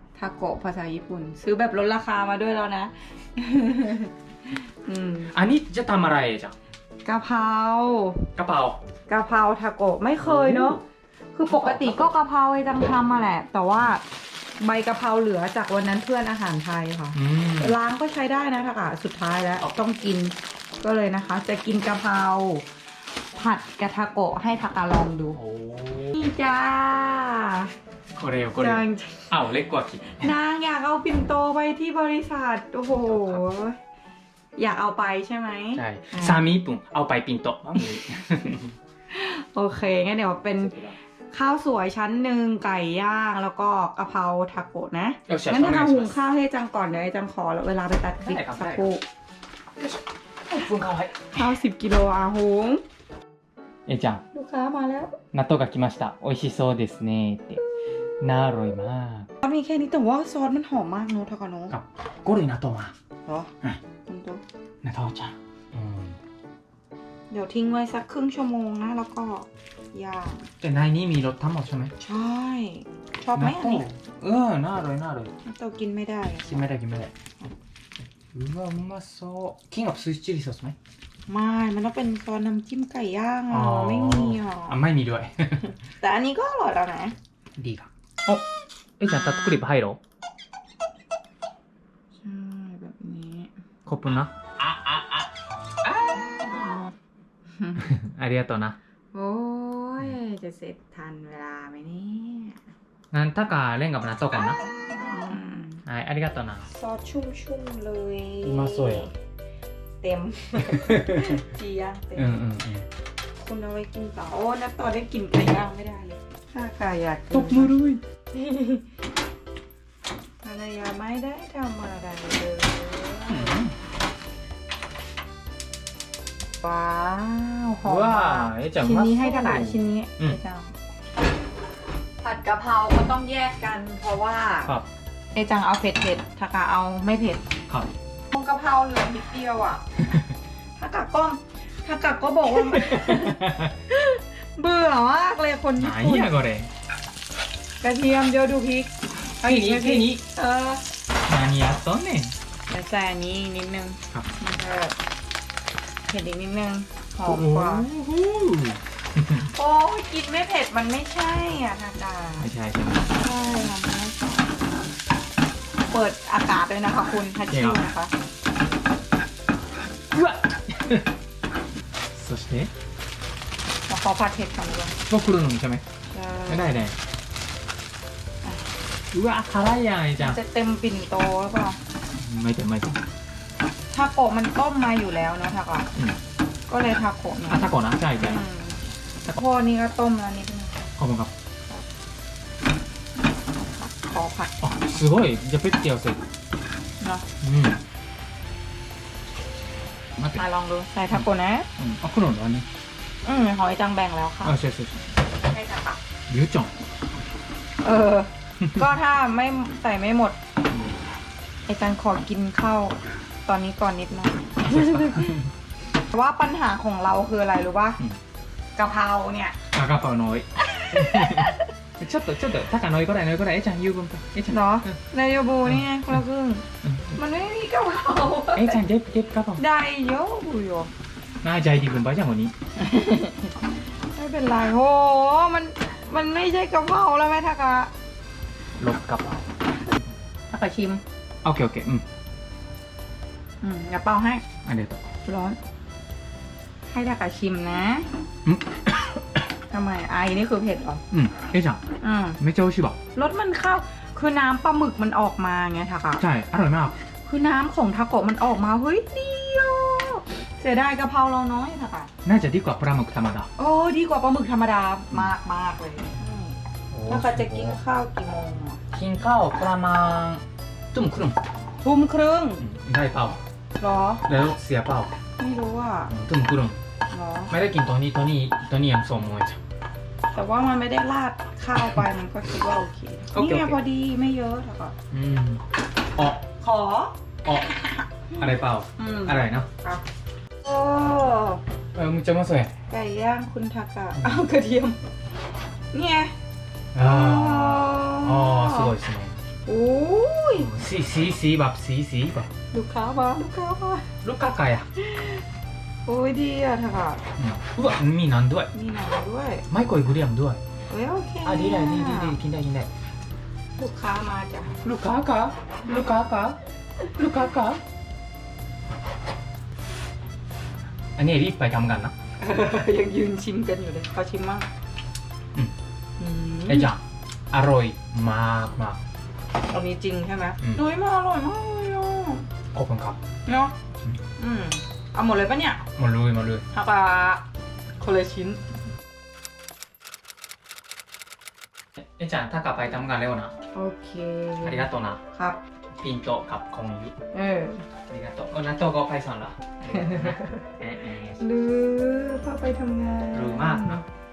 ทาโกภาษาญี่ปุ่น ซื้อแบบลดราคามาด้วยแล้วนะอันนี้จะทำอะไรจ้ะกะเพรากะเพรา กะเพราทาโกะไม่เคยเนอะคือปกติก็กะเพราไอ้ตังทำมาแหละ แต่ว่าใบกะเพราเหลือจากวันนั้นเพื่อนอาหารไทยค่ะล้างก็ใช้ได้นะค่ะสุดท้ายแล้วต้องกินก็เลยนะคะ จะกินกะเพราผัดกะทาโกให้ทักาลองดูโอ้นี่จ้าก็เร็วก็เร็วเอ้าเล็กกว่าคิด นางอยากเอาปิ่นโตไปที่บริษัทโอ้โหอยากเอาไปใช่ไหม ใช่อ่า ซามิปุ่งเอาไปปิ่นโตะบ้ง โอเคงั้นเดี๋ยวเป็นข้าวสวยชั้นหนึ่งไก่ย่างแล้วก็กะเพราทาโกะนะงั้นถ้เราหุงข้าวให้จังก่อนเดี๋ยวจังขอเวลาไปตัดคลิปสักครู่ข้าวสิบกิโลอาหุงเอจังลูกค้ามาแล้วนัตโตะกิมาชิตะโอชิโซเดสเน่ってน่าอร่อยมากก็มีแค่นี้แต่ว่าซอสมันหอมมากเนาะทากาโนะกับโกรินาโตะมาเหรออะนัโตะจัง เดี๋ยวทิ้งไว้สักครึ่งชั่วโมงนะ แล้วก็ย่างแต่ในนี้มีรสทั้งหมดใช่ไหมใช่ ชอบไหมอันนี้เออน่าเลยน่าเลยโตกินไม่ได้กินไม่ได้กินไม่ได้อืมมาโซ่กินกับซูชิริซอสไหมไม่มันต้องเป็นซอสน้ำจิ้มไก่ย่างอ๋อไม่มีอ๋อไม่มีด้วย แต่อันนี้ก็อร่อยแล้วนะดีค่ะโอ้เอ๊ะจะตัดคลิปให้หรอใช่แบบนี้ขอบคุณนะ ไอเดียต่อนะ โอ้ย จะเสร็จทันเวลาไหมเนี่ยงั้นถ้ากาเล่นกับนาโตก่อนนะไออาริกตโตนะซอสชุ่มๆเลยมาสวยอะเต็มเจียงเต็มคุณเอาไว้กินเปล่าโอ้นาโตะได้กินไก่ย่างไม่ได้เลยถ้ากาอยากตกมือด้วยภรรยาไม่ได้ทำอะไรเลย ว้าวหอมมาว้ากชิ้นนี้ให้กระดาษชิ้นนี้ไอ้เจังผัดกะเพราก็ต้องแยกกัน เพราะว่าครับเอจังเอาเผ็ดเผ็ดทากาเอาไม่เผ็ด ครับ มงกะเพราเหลือนิดเดียวอะถ้ากะก็ถ้ากะก็บอกว่า เบื่อมากเลยคนญี่ปุ่น何やこれกระเทียมเดี๋ยวดูพริกเอานี้ไหมนี้เออ何やっとんねんแล้วใส่แซนนี้นิดนึงครับ เผ็ดอีกนิดนึงหอมกว่าโอ้ยกินไม่เผ็ดมันไม่ใช่อะทาดาไม่ใช่ใช่ไหมใช่ค่ใเปิดอากาศเลยนะคะคุณฮัจจินะคะそしてเราขอผัดเผ็ดก่อนเลยว่าคุณนุ่มใช่ไหมไม่ได้แน่うわ辛いやんじゃะจะเต็มปิ่นโตหรือเปล่าไม่เต็มไม่เต็มาโกะมันต้มมาอยู่แล้วเนาะทาโกะอืก็เลยทาโกะเนะอะถ้าก่อนนะใช่ใช่อืมโคนี่ก็ต้มแล้วนิดนึงขอบคุณครับขอผัดอ๋อすごいじゃあペッティをせるเนาะうん待ってมาลองดูใส่ทาโกะนะうんあนのだねอนนี้อืมหอยจังแบ่งแล้วค่ะあそうそうそうใช่ค่ะリュウちゃんเออ ก็ถ้าไม่ใส่ไม่หมด ไอจานขอกินข้าว อนนี้ก่อนนิดน่ว่าปัญหาของเราคืออะไรรู้ป่ะกะเพราเนี่ยกะเพราน้อยちょっとถ้ากะน้อยก็ได้น้อยก็ได้ไอ๊ะจังยูบุ้มไอ๊ะจังเนาะในโยบูนี่ไงคนละครึ่ง มันไม่มีกะเพราไอ๊ะจังเจ็บเจ็บกะเพราได้เยอะบูโยน่าใจดีกุมป้าจังวันนี้ไม่เป็นไรโหมันมันไม่ใช่กะเพราแล้วไหม่ทักะลบกะเพราถ้าขอชิม โอเคโอเคอืม อย่าเป่าให้เดียวร้อน ให้ดากาชิมนะทำไมไอ้นี่คือเผ็ดเหรออืมเอ๊จ้ะอืมไม่เจ้าชิบะรสมันเข้า คือน้ำปลาหมึกมันออกมาไงทากะใช่อร่อยมาก คือน้ำของทาโกะมันออกมาเฮ้ยดีอะเสียดายกะเพราเราน้อยทากะน่าจะดีกว่าปลาหมึกธรรมดาโอ้ดีกว่าปลาหมึกธรรมดามากมากเลยแล้ากะจะกินข้าวกี่โมงกินข้าวประมาณทุ่มครึ่งทุ่มครึ่งได้เปล่า หรอ แล้วเสียเปล่าไม่รู้อะตึงกรุงหรอ ไม่ได้กินตอนนี้ตอนนี้ตอนนี้ยังสมมวยจ้ะ แต่ว่ามันไม่ได้ราดข้าวไปมันก็คิดว่าโอเคนี่ไงโอเค พอดีไม่เยอะแล้วก็อืมออกขอ อออะไรเปล่า อืมอะไรเนาะเอาโอ้เออมึงจะมาสวยไก่ย่างคุณทักะเอากระเทียม เนี่ยอ๋อ๋อสวยสวย โอ้ยสีสีสีแบบสีสีแบบลูกค้ามาลูกค้ามาลูกค้าไก่อะโอ้ยดีอะทากะอืมうわมีนันด้วย มีหนังด้วยไม่ก่อยกุเรียมด้วยเอ้ยโอเคอะดีเลยดีดีดีกินได้กินได้ลูกค้ามาจ้ะลูกค้ากะลูกค้ากะลูกค้ากะอันนี้รีบไปทำกันนะยังยืนชิมกันอยู่เลยเขาชิมมากอืมอืมไอ้จังอร่อยมากมาก ตัวนี้จริงใช่ไหมอืยมันอร่อยมากเลยอะขอบคุณครับ เนาะอืมเอาหมดเลยปะเนี่ยหมดเลยหมดเลยฮาปลาคนละชิ้น เอ๊ะจานถ้ากลับไปทำงานเร็วนะโอเคขอบคุณนะครับพินโตกับคงยุเออขอบคุณโอ้นัตโตก็ไปสอนเหรอเอ๊ะอ๊ะหรือพ่อไปทำงานรู้มากเนาะ